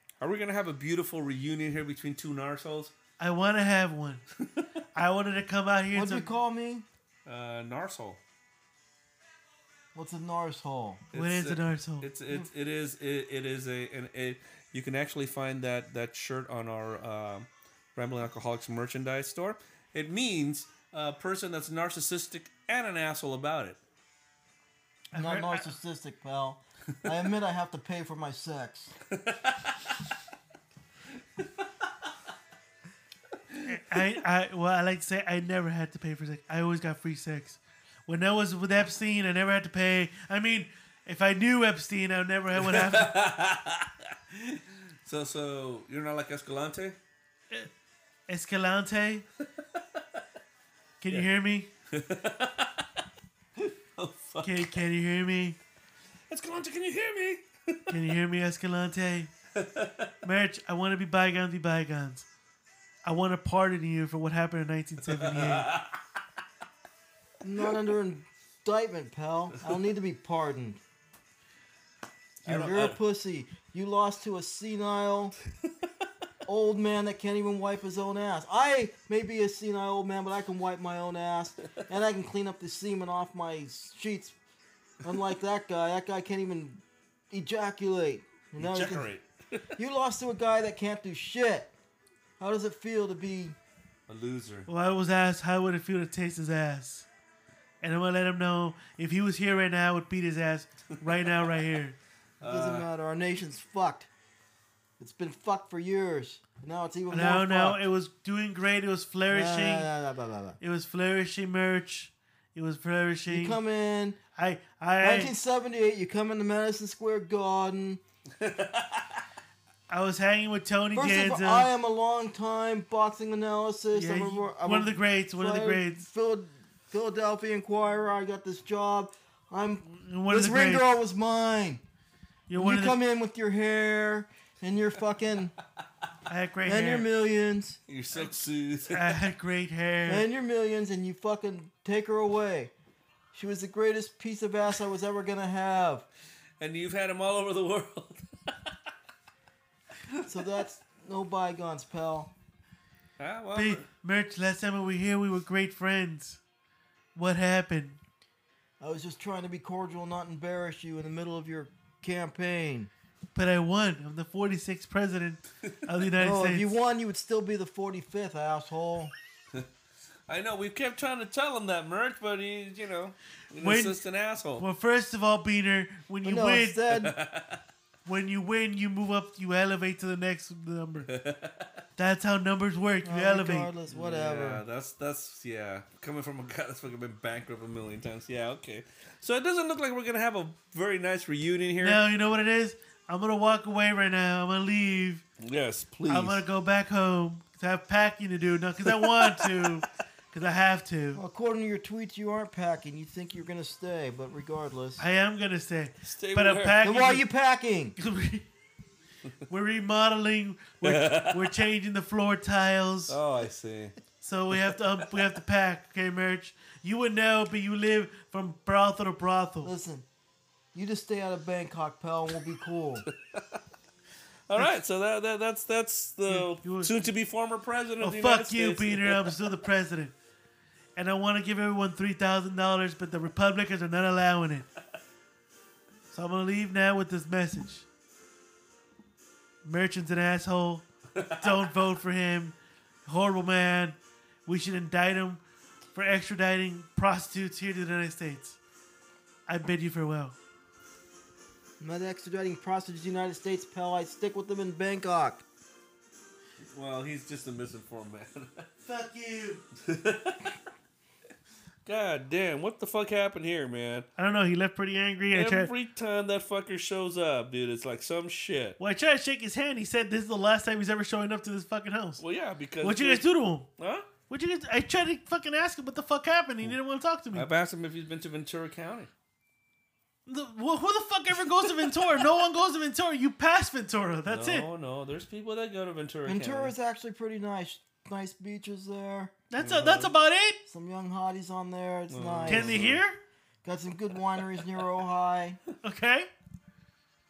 Are we gonna have a beautiful reunion here between two narsoles? I want to have one. I wanted to come out here What'd to you call me? Uh, narsole. What's a Nars hole? What It's is an a- arsehole? It's it's it is it, it is a and it you can actually find that that shirt on our um, Rambling Alcoholics merchandise store. It means a person that's narcissistic and an asshole about it. I'm not heard- I- narcissistic, pal. I admit I have to pay for my sex. I, I well, I like to say I never had to pay for sex. I always got free sex. When I was with Epstein, I never had to pay. I mean, if I knew Epstein, I never had would have. So so you're not like Escalante. Escalante, can you hear me? Can, can you hear me? Escalante, can you hear me? Can you hear me, Escalante? Marriage, I want to be bygones, be bygones. I want to pardon you for what happened in 1978. I'm not under indictment, pal. I don't need to be pardoned. don't- You're I a don't- pussy. You lost to a senile old man that can't even wipe his own ass. I may be a senile old man, but I can wipe my own ass and I can clean up the semen off my sheets. Unlike that guy, that guy can't even ejaculate. You know, he can- Generate you lost to a guy that can't do shit. How does it feel to be a loser. well, I was asked how would it feel to taste his ass, and I'm gonna let him know if he was here right now, I would beat his ass right now, right here. It Uh, doesn't matter. Our nation's fucked. It's been fucked for years. Now it's even No, more no, fucked. it was doing great. It was flourishing. Nah, nah, nah, nah, nah, nah. It was flourishing, merch. It was flourishing. You come in I, I, 1978. You come into Madison Square Garden. I was hanging with Tony First of Danza. all, I am a long time boxing analyst. Yeah, I'm a, you- I'm one a of the greats. One of the Phil- greats. Phil- Philadelphia Inquirer. I got this job. I'm. One this of the ring greats. girl was mine. You're one you of the, come in with your hair and your fucking I had great and hair. your millions. You're so soothed. I had great hair. and your millions and you fucking take her away. She was the greatest piece of ass I was ever gonna have. and you've had him all over the world. So that's no bygones, pal. ah, well, Hey, Merch, last time we were here, we were great friends. What happened? I was just trying to be cordial, and not embarrass you in the middle of your campaign. But I won. I'm the 46th president of the United Oh, States. if you won, you would still be the 45th asshole. I know we kept trying to tell him that, Merch, but he, you know, an When- assistant asshole. Well, first of all, Beaner, when But you no, win, instead, when you win, you move up, you elevate to the next number. That's how numbers work. You oh, elevate. regardless, Yeah, whatever. that's that's yeah. Coming from a guy that's fucking been bankrupt a million times. Yeah, okay. So it doesn't look like we're gonna have a very nice reunion here. Now, you know what it is? I'm going to walk away right now. I'm going to leave. Yes, please. I'm going to go back home because I have packing to do. Not because I want to, because I have to. According to your tweets, you aren't packing. You think you're gonna stay, but regardless, I am going to stay. Stay but I'm where? packing. then why are to- you packing? we're remodeling. We're, we're changing the floor tiles, Oh, I see. so we have to um, we have to pack. Okay, merch. You would know, but you live from brothel to brothel. Listen, you just stay out of Bangkok, pal, and we'll be cool. All right, so that, that that's that's the You- you were- soon-to-be former president. Oh of the United fuck you, States. Peter. I'm still the president, and I want to give everyone three thousand dollars, but the Republicans are not allowing it. So I'm gonna leave now with this message. Merchant's an asshole. Don't vote for him. Horrible man. We should indict him for extraditing prostitutes here to the United States. I bid you farewell. I'm not extraditing prostitutes to the United States, pal. I stick with them in Bangkok. Well, he's just a misinformed man. Fuck you. God damn, what the fuck happened here, man? I don't know. He left pretty angry. I tried, Every time that fucker shows up, dude, it's like some shit. well, I tried to shake his hand. He said this is the last time he's ever showing up to this fucking house. Well, yeah, because What you guys do to him? Huh? What you guys? I tried to fucking ask him what the fuck happened. He didn't want to talk to me. I've asked him if he's been to Ventura County. The, wh- who the fuck ever goes to Ventura? no one goes to Ventura. You pass Ventura. That's it. no, no, there's people that go to Ventura. County. Ventura's actually pretty nice. Nice beaches there. That's a, that's about it. Some young hotties on there. It's nice. Can they hear? Got some good wineries near Ojai. Okay.